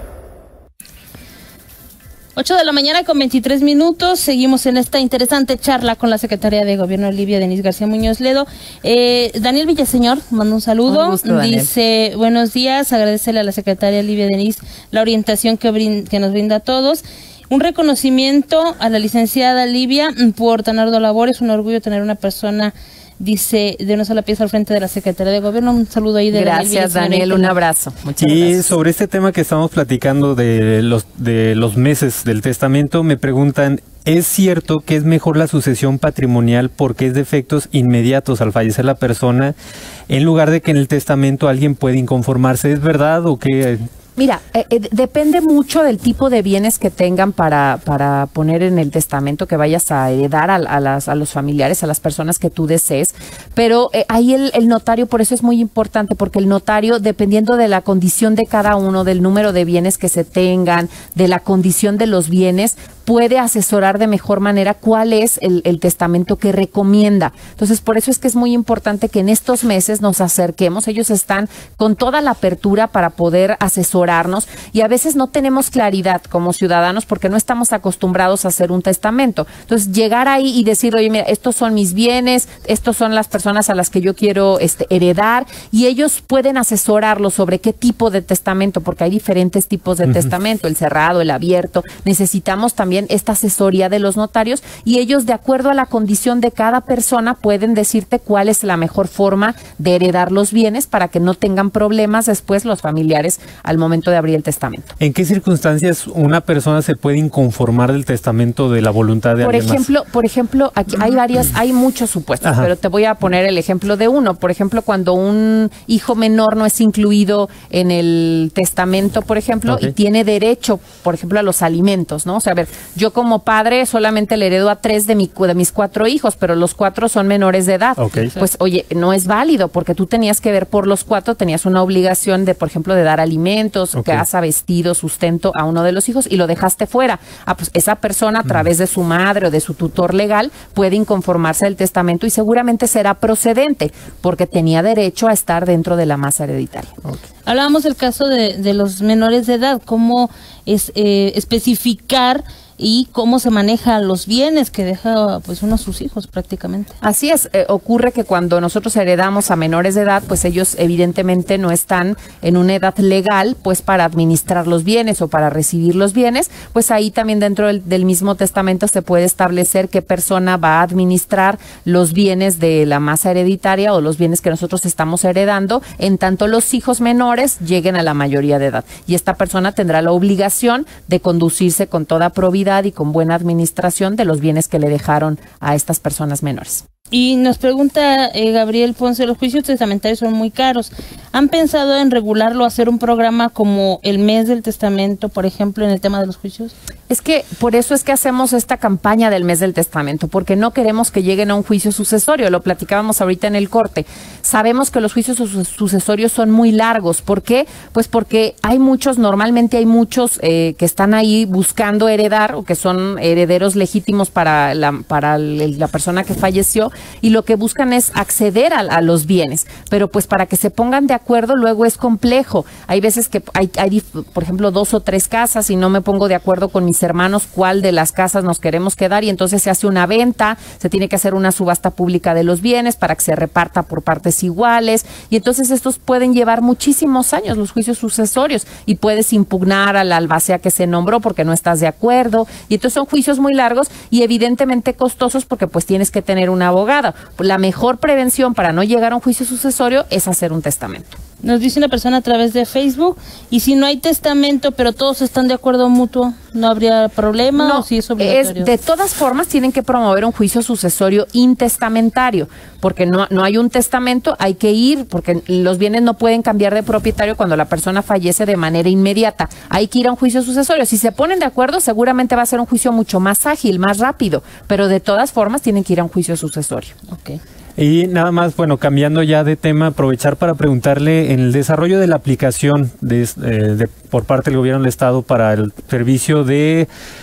8 de la mañana con 23 minutos. Seguimos en esta interesante charla con la secretaria de Gobierno de Libia, Denise García Muñoz Ledo. Eh, Daniel Villaseñor manda un saludo. Dice, buenos días, agradecele a la secretaria Livia Denise la orientación que, que nos brinda a todos. Un reconocimiento a la licenciada Livia por tan arduo labor. Es un orgullo tener una persona dice de una sola pieza al frente de la Secretaría de Gobierno. Un saludo ahí de Gracias, Daniel, un abrazo. Muchas y sobre este tema que estamos platicando de los, de los meses del testamento, me preguntan, ¿es cierto que es mejor la sucesión patrimonial porque es de efectos inmediatos al fallecer la persona, en lugar de que en el testamento alguien puede inconformarse? ¿Es verdad o qué? Mira, eh, eh, depende mucho del tipo de bienes que tengan para, para poner en el testamento que vayas a heredar a, las, a los familiares, a las personas que tú desees. Pero eh, ahí el, el, notario, por eso es muy importante, porque el notario, dependiendo de la condición de cada uno, del número de bienes que se tengan, de la condición de los bienes, puede asesorar de mejor manera cuál es el, testamento que recomienda. Entonces, por eso es que es muy importante que en estos meses nos acerquemos. Ellos están con toda la apertura para poder asesorarnos y a veces no tenemos claridad como ciudadanos porque no estamos acostumbrados a hacer un testamento. Entonces, llegar ahí y decir, oye, mira, estos son mis bienes, estos son las personas a las que yo quiero este, heredar y ellos pueden asesorarlos sobre qué tipo de testamento, porque hay diferentes tipos de testamento, el cerrado, el abierto. Necesitamos también esta asesoría de los notarios y ellos, de acuerdo a la condición de cada persona, pueden decirte cuál es la mejor forma de heredar los bienes para que no tengan problemas después los familiares al momento de abrir el testamento. ¿En qué circunstancias una persona se puede inconformar del testamento de la voluntad de por alguien ejemplo, Por ejemplo, aquí hay varias, hay muchos supuestos, pero te voy a poner el ejemplo de uno. Por ejemplo, cuando un hijo menor no es incluido en el testamento, por ejemplo, y tiene derecho, por ejemplo, a los alimentos, ¿no? O sea, a ver, yo como padre solamente le heredo a tres de, mi, de mis cuatro hijos, pero los cuatro son menores de edad. Pues oye, no es válido porque tú tenías que ver por los cuatro, tenías una obligación de, por ejemplo, de dar alimentos, casa, vestido, sustento a uno de los hijos y lo dejaste fuera. Ah, pues esa persona a través de su madre o de su tutor legal puede inconformarse del testamento y seguramente será procedente porque tenía derecho a estar dentro de la masa hereditaria. Hablábamos del caso de, de los menores de edad, cómo es eh, especificar y cómo se manejan los bienes que deja pues uno a sus hijos prácticamente. Así es, eh, ocurre que cuando nosotros heredamos a menores de edad, pues ellos evidentemente no están en una edad legal pues para administrar los bienes o para recibir los bienes, pues ahí también dentro del, del mismo testamento se puede establecer qué persona va a administrar los bienes de la masa hereditaria o los bienes que nosotros estamos heredando, en tanto los hijos menores lleguen a la mayoría de edad. Y esta persona tendrá la obligación de conducirse con toda probidad y con buena administración de los bienes que le dejaron a estas personas menores. Y nos pregunta eh, Gabriel Ponce, los juicios testamentarios son muy caros. ¿Han pensado en regularlo, hacer un programa como el mes del testamento, por ejemplo, en el tema de los juicios? Es que por eso es que hacemos esta campaña del mes del testamento, porque no queremos que lleguen a un juicio sucesorio. Lo platicábamos ahorita en el corte. Sabemos que los juicios su- sucesorios son muy largos. ¿Por qué? Pues porque hay muchos, normalmente hay muchos eh, que están ahí buscando heredar o que son herederos legítimos para la, para la persona que falleció y lo que buscan es acceder a, los bienes. Pero pues para que se pongan de acuerdo luego es complejo. Hay veces que hay, hay, por ejemplo, dos o tres casas y no me pongo de acuerdo con mis hermanos cuál de las casas nos queremos quedar y entonces se hace una venta, se tiene que hacer una subasta pública de los bienes para que se reparta por partes iguales y entonces estos pueden llevar muchísimos años los juicios sucesorios y puedes impugnar a la albacea que se nombró porque no estás de acuerdo y entonces son juicios muy largos y evidentemente costosos porque pues tienes que tener un abogado. La mejor prevención para no llegar a un juicio sucesorio es hacer un testamento. Nos dice una persona a través de Facebook, y si no hay testamento, pero todos están de acuerdo mutuo, ¿no habría problema o si es obligatorio? de todas formas tienen que promover un juicio sucesorio intestamentario, porque no, no hay un testamento, hay que ir, porque los bienes no pueden cambiar de propietario cuando la persona fallece de manera inmediata. Hay que ir a un juicio sucesorio. Si se ponen de acuerdo, seguramente va a ser un juicio mucho más ágil, más rápido, pero de todas formas tienen que ir a un juicio sucesorio. Ok. Y nada más, bueno, cambiando ya de tema, aprovechar para preguntarle en el desarrollo de la aplicación de, eh, de- por parte del gobierno del Estado para el servicio de,